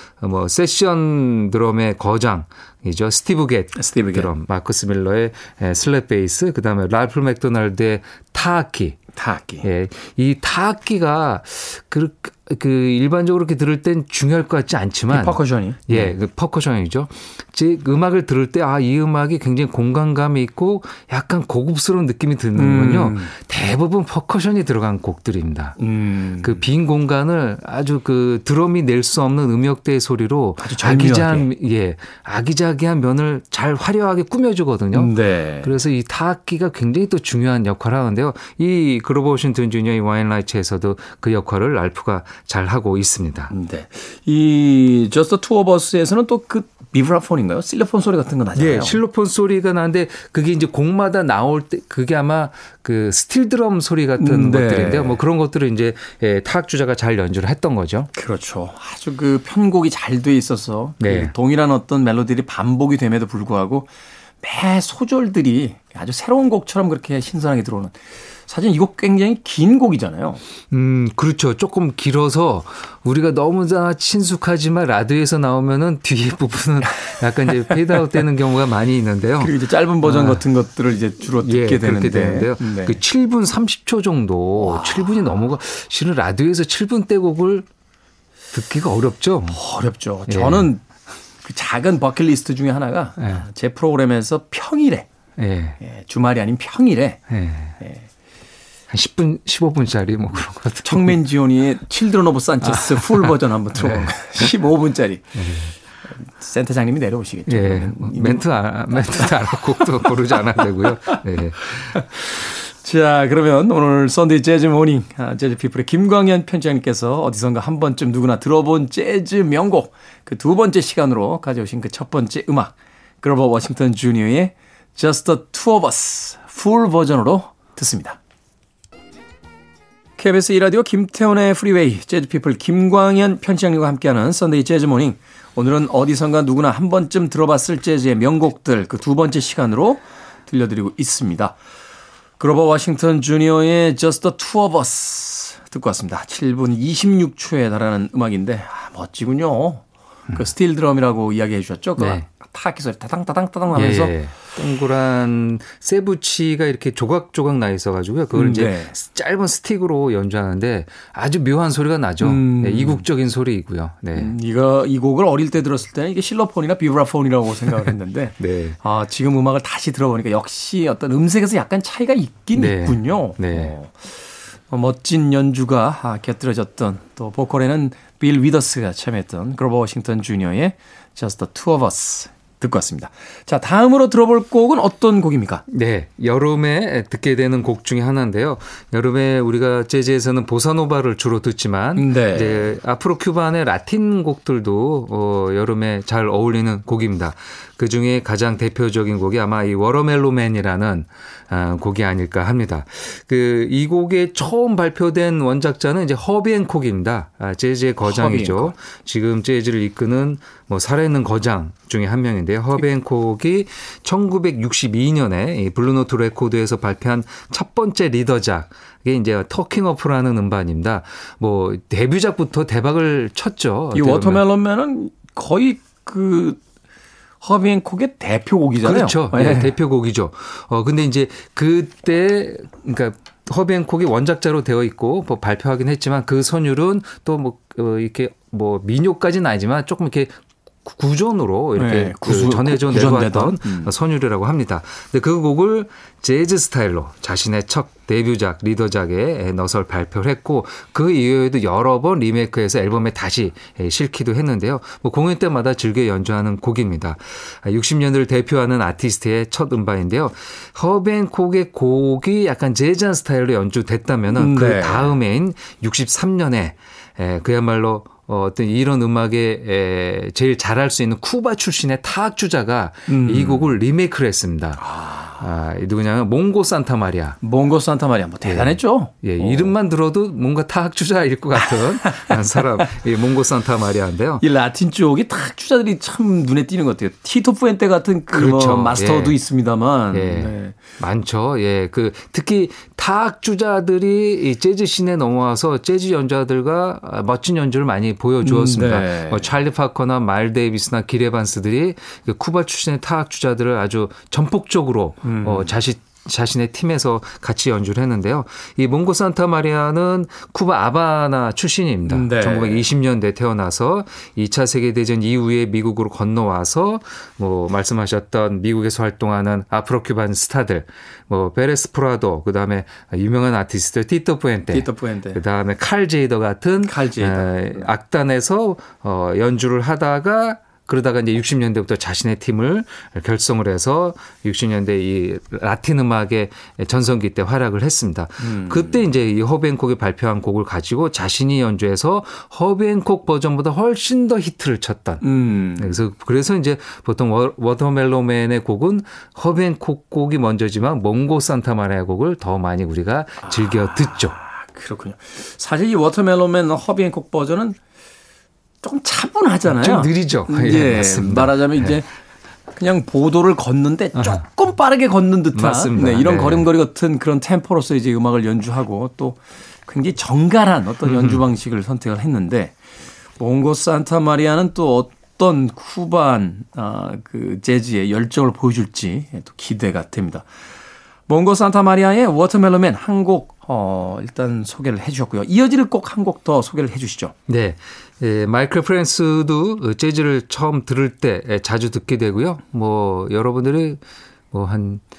어, 뭐 세션 드럼의 거장이죠. 스티브 겟 스티브 겟. 드럼, 마크스 밀러의 에, 슬랩 베이스, 그다음에 랄프 맥도날드의 타악기. 타악기. 예, 이 타악기가 그, 그 일반적으로 이렇게 들을 땐 중요할 것 같지 않지만 퍼커션이. 예, 그 퍼커션이죠. 제 음악을 들을 때 아, 이 음악이 굉장히 공간감이 있고 약간 고급스러운 느낌이 드는군요. 음. 대부분 퍼커션이 들어간 곡들입니다. 음. 그빈 공간을 아주 그 드럼이 낼 수 없는 음역대의 소리로 아주 아기자한 예 아기자기한 면을 잘 화려하게 꾸며주거든요. 네. 그래서 이 타악기가 굉장히 또 중요한 역할을 하는데요. 이 글로버 워싱턴 주니어의 와인라이츠에서도 그 역할을 랄프가 잘 하고 있습니다. 네. 이 저스트 투어 버스에서는 또그 비브라폰인가요? 실로폰 소리 같은 거 나잖아요. 예, 실로폰 소리가 나는데 그게 이제 곡마다 나올 때 그게 아마 그 스틸 드럼 소리 같은 음, 네. 것들인데요. 뭐 그런 것들을 이제 예, 타악주자가 잘 연주를 했던 거죠. 그렇죠. 아주 그 편곡이 잘 돼 있어서 네. 그 동일한 어떤 멜로디들이 반복이 됨에도 불구하고 매 소절들이 아주 새로운 곡처럼 그렇게 신선하게 들어오는 사실 이곡 굉장히 긴 곡이잖아요. 음, 그렇죠. 조금 길어서 우리가 너무나 친숙하지만 라디오에서 나오면은 뒤에 부분은 약간 이제 페이드아웃 되는 경우가 많이 있는데요. 그리고 이제 짧은 버전 같은 것들을 이제 주로 듣게 아. 예, 되는데. 되는데요. 네. 그 7분 30초 정도, 7분이 넘어가 실은 라디오에서 7분 떼곡을 듣기가 어렵죠. 어렵죠. 예. 저는 그 작은 버킷리스트 중에 하나가 예. 제 프로그램에서 평일에 예. 예, 주말이 아닌 평일에 예. 한 10분, 15분짜리 뭐 그런 거 같은. 청맨지오니의 칠드런 오브 산체스 아. 풀 버전 한번 네. 들어보면 15분짜리. 센터장님이 내려오시겠죠. 예. 뭐 멘트, 아, 멘트도 안 하고 곡도 고르지 않아도 되고요. 예. 자, 그러면 오늘 썬데이 재즈 모닝 아, 재즈 피플의 김광현 편집장님께서 어디선가 한 번쯤 누구나 들어본 재즈 명곡 그 두 번째 시간으로 가져오신 그 첫 번째 음악 그로버 워싱턴 주니어의 Just the Two of Us 풀 버전으로 듣습니다. KBS 2라디오 김태훈의 프리웨이 재즈 피플 김광현 편집장님과 함께하는 썬데이 재즈 모닝 오늘은 어디선가 누구나 한 번쯤 들어봤을 재즈의 명곡들 그 두 번째 시간으로 들려드리고 있습니다. 그로버 워싱턴 주니어의 Just the Two of Us 듣고 왔습니다. 7분 26초에 달하는 음악인데 아, 멋지군요. 그 스틸 드럼이라고 이야기해 주셨죠? 그 네. 타악기 소리 타당타당타당 하면서 예, 동그란 세부치가 이렇게 조각조각 나 있어 가지고요. 그걸 음, 이제 네. 짧은 스틱으로 연주하는데 아주 묘한 소리가 나죠. 음. 네, 이국적인 소리이고요. 네. 음, 이거 이 곡을 어릴 때 들었을 때는 이게 실로폰이나 비브라폰이라고 생각을 했는데 네. 아, 지금 음악을 다시 들어보니까 역시 어떤 음색에서 약간 차이가 있긴 네. 있군요. 네. 어, 어, 멋진 연주가 아, 곁들여졌던 또 보컬에는 빌 위더스가 참여했던 그로버 워싱턴 주니어의 Just the Two of Us 듣고 왔습니다. 자, 다음으로 들어볼 곡은 어떤 곡입니까? 네, 여름에 듣게 되는 곡 중에 하나인데요. 여름에 우리가 재즈에서는 보사노바를 주로 듣지만 네. 이제 아프로 큐반의 라틴 곡들도 어, 여름에 잘 어울리는 곡입니다. 그 중에 가장 대표적인 곡이 아마 이 워러멜로맨이라는 아, 곡이 아닐까 합니다. 그 이 곡의 처음 발표된 원작자는 이제 허비 앤콕입니다. 아, 재즈의 거장이죠. 허비 앤콕. 지금 재즈를 이끄는 뭐 살아있는 거장 중에 한 명인데요. 허비 앤콕이 1962년에 이 블루노트 레코드에서 발표한 첫 번째 리더작 이게 이제 터킹 어프라는 음반입니다. 뭐 데뷔작부터 대박을 쳤죠. 이. 워터멜론맨은 거의 그 허비 앤 콕의 대표곡이잖아요. 그렇죠. 예. 예, 대표곡이죠. 어 근데 이제 그때 그러니까 허비앤콕이 원작자로 되어 있고 뭐 발표하긴 했지만 그 선율은 또뭐 이렇게 뭐 민요까지는 아니지만 조금 이렇게 구- 구전으로 이렇게 네, 그 구수- 전해져 구전되던. 내려왔던 음. 선율이라고 합니다. 근데 그 곡을 재즈 스타일로 자신의 첫 데뷔작 리더작에 넣어서 발표를 했고 그 이후에도 여러 번 리메이크해서 앨범에 다시 실기도 했는데요. 뭐 공연 때마다 즐겨 연주하는 곡입니다. 60년대를 대표하는 아티스트의 첫 음반인데요. 허벤콕의 곡이 약간 재즈한 스타일로 연주됐다면은 음, 그 네. 다음해인 63년에 그야말로 어, 어떤 이런 음악에 에, 제일 잘할 수 있는 쿠바 출신의 타악 주자가 음. 이 곡을 리메이크를 했습니다. 아, 이 누구냐면 몽고 산타 마리아. 몽고 산타 마리아 뭐 대단했죠. 예, 어. 이름만 들어도 뭔가 타악 주자일 것 같은 한 사람, 이 몽고 산타 마리아인데요. 이 라틴 쪽이 탁 주자들이 참 눈에 띄는 것 같아요. 티토 푸엔테 같은 그 그렇죠. 뭐 마스터도 예. 있습니다만. 예. 네. 많죠. 예. 그 특히 타악 주자들이 이 재즈 씬에 넘어와서 재즈 연주자들과 아, 멋진 연주를 많이 보여주었습니다. 음, 네. 뭐 찰리 파커나 마일 데이비스나 기레반스들이 그 쿠바 출신의 타악 주자들을 아주 전폭적으로 음. 어, 자신 자신의 팀에서 같이 연주를 했는데요. 이 몽고 산타 마리아는 쿠바 아바나 출신입니다. 네. 1920년대 태어나서 2차 세계 대전 이후에 미국으로 건너와서 뭐 말씀하셨던 미국에서 활동하는 아프로 큐반 스타들 뭐 베레스 프라도 그다음에 유명한 아티스트 티토 푸엔테 티토 푸엔테. 그다음에 칼 제이더 같은 칼 제이더. 에, 악단에서 어 연주를 하다가 그러다가 이제 60년대부터 자신의 팀을 결성을 해서 60년대 이 라틴 음악의 전성기 때 활약을 했습니다. 음. 그때 이제 이 허비앤콕이 발표한 곡을 가지고 자신이 연주해서 허비앤콕 버전보다 훨씬 더 히트를 쳤던 음. 그래서 그래서 이제 보통 워- 워터멜로맨의 곡은 허비앤콕 곡이 먼저지만 몽고 산타마리아 곡을 더 많이 우리가 즐겨 듣죠. 아, 그렇군요. 사실 이 워터멜론맨 허비 앤콕 버전은 조금 차분하잖아요. 좀 느리죠. 예, 예, 맞습니다. 말하자면 이제 그냥 보도를 걷는데 조금 빠르게 걷는 듯한 맞습니다. 네, 이런 네. 걸음걸이 같은 그런 템포로서 이제 음악을 연주하고 또 굉장히 정갈한 어떤 연주 방식을 선택을 했는데 몽고 산타 마리아는 또 어떤 쿠반 아, 그 재즈의 열정을 보여줄지 또 기대가 됩니다. 몽고 산타 마리아의 워터멜론맨 한곡 어, 일단 소개를 해 주셨고요. 이어질 곡 한 곡 더 소개를 해 주시죠. 네. 예, 마이클 프랜스도 재즈를 처음 들을 때 예, 자주 듣게 되고요. 뭐 여러분들이 뭐한